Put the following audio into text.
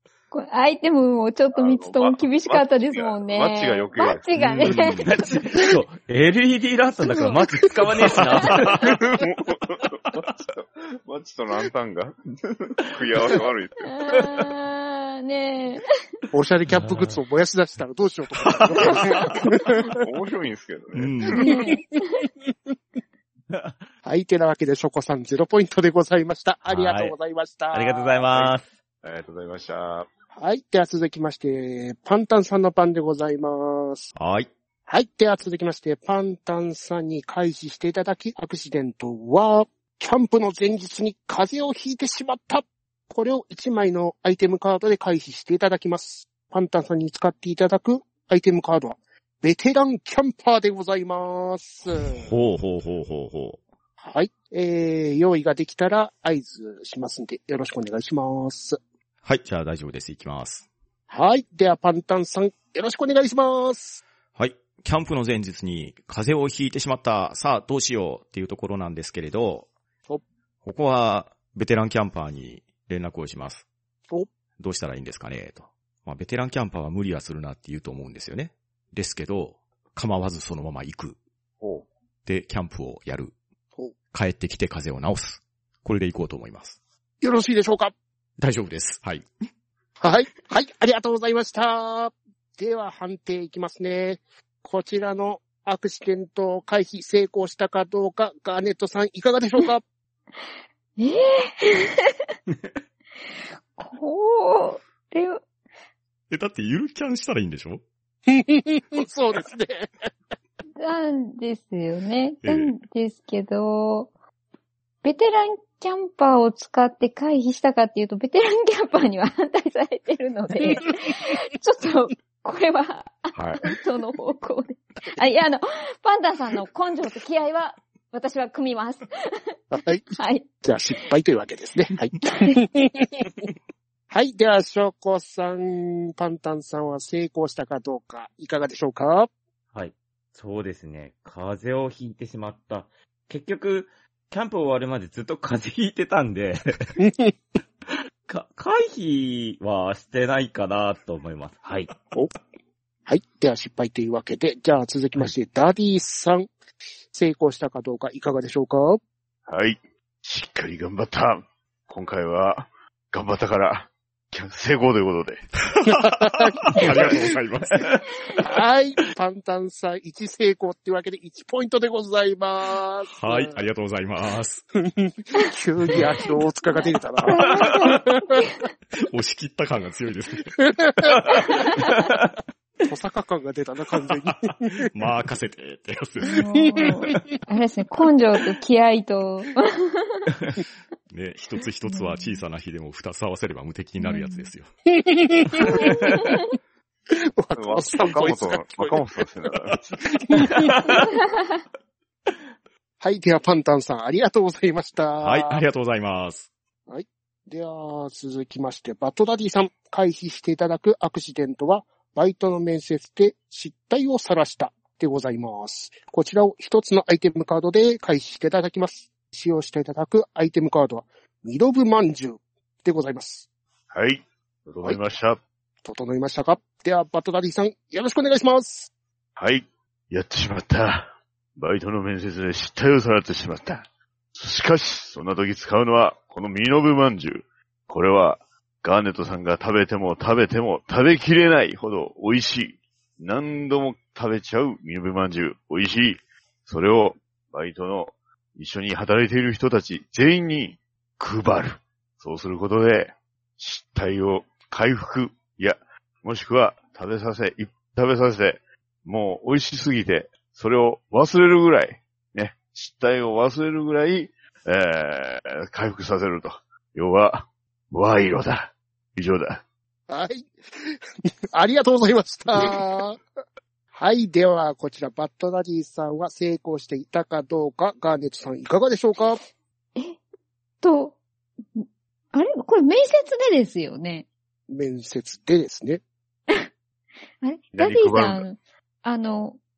これアイテムもちょっと3つとも厳しかったですもんね。マッチが余計マッチがうね。んそう、LED ランタンだからマジ使わねえし な。マッチとランタンが食い合わせ悪い。あーねえ。おしゃれキャップグッズを燃やし出したらどうしようとか。面白いんですけどうね。ん。ねえはい、てなわけでショコさんゼロポイントでございました。ありがとうございました。ありがとうございます。ありがとうございました。す。はい、では続きまして、パンタンさんの番でございます。はい。はい。では続きまして、パンタンさんに開始していただき、アクシデントは、キャンプの前日に風邪をひいてしまった。これを1枚のアイテムカードで回避していただきます。パンタンさんに使っていただくアイテムカードは、ベテランキャンパーでございます。ほうほうほうほうほう。はい。えー、用意ができたら合図しますんで、よろしくお願いします。はい、じゃあ大丈夫です。いきます。はい。では、パンタンさん、よろしくお願いします。はい。キャンプの前日に風邪をひいてしまった。さあ、どうしようっていうところなんですけれど、おここはベテランキャンパーに連絡をします。おどうしたらいいんですかねと。まあ、ベテランキャンパーは無理はするなって言うと思うんですよね。ですけど、構わずそのまま行く。ほで、キャンプをやるお。帰ってきて風邪を治す。これでいこうと思います。よろしいでしょうか大丈夫です。はい。はい。はい、ありがとうございました。では判定いきますね。こちらのアクシデントを回避成功したかどうか、ガーネットさんいかがでしょ うかええ これ、え、だってゆるキャンしたらいいんでしょそうですね。なんですよね。ええなんですけど、ベテランキャンパーを使って回避したかっていうと、ベテランキャンパーには反対されてるの で、ちょっと、これは、はい。その方向で。あ、いや、あの、パンダさんの根性と気合は、私は組みます。はい。はい。じゃあ失敗というわけですね。はい。はい。では、翔子さん、パンタンさんは成功したかどうか、いかがでしょうかはい。そうですね。風邪をひいてしまった。結局、キャンプ終わるまでずっと風邪ひいてたんで、か、回避はしてないかなと思います。はい。はい。では失敗というわけで、じゃあ続きまして、ダディさん、成功したかどうか、いかがでしょうかはい。しっかり頑張った。今回は、頑張ったから、キャン成功ということで。 ありがとうございます。はい。パンタンさん、1成功っていうわけで、1ポイントでございます。はい。ありがとうございます。急に秋の大塚が出てたな。 押し切った感が強いですね。小坂感が出たな、完 全に。任せてってやつ ですもうあれですね、根性と気合と、ね。一つ一つは小さな火でも二つ合わせれば無敵になるやつですよ。若本さんこいつが聞こえるさんですね。はい。では、パンタンさん、ありがとうございました。はい。ありがとうございます。では、続きまして、バトダディさん、回避していただくアクシデントは、バイトの面接で失態を晒したでございます。こちらを一つのアイテムカードで回避していただきます。使用していただくアイテムカードは、ミロブまんじゅうでございます。はい。整いました。整いましたかでは、バトダディさん、よろしくお願いします。はい。やってしまった。バイトの面接で失態をさらってしまった。しかし、そんな時使うのは、このミノブまんじゅう。これは、ガーネットさんが食べても食べても食べきれないほど美味しい。何度も食べちゃうミノブまんじゅう。美味しい。それを、バイトの一緒に働いている人たち全員に配る。そうすることで、失態を回復、いや、もしくは食べさせ、い食べさせて、もう美味しすぎて、それを忘れるぐらい、ね、失態を忘れるぐらい、えー、回復させると。要は、賄賂だ。以上だ。はい。ありがとうございました。はい。では、こちら、バットダディさんは成功していたかどうか、ガーネットさんいかがでしょうかと、あれこれ面接でですよね。面接でですね。あれダ何ディさ配るん、あの、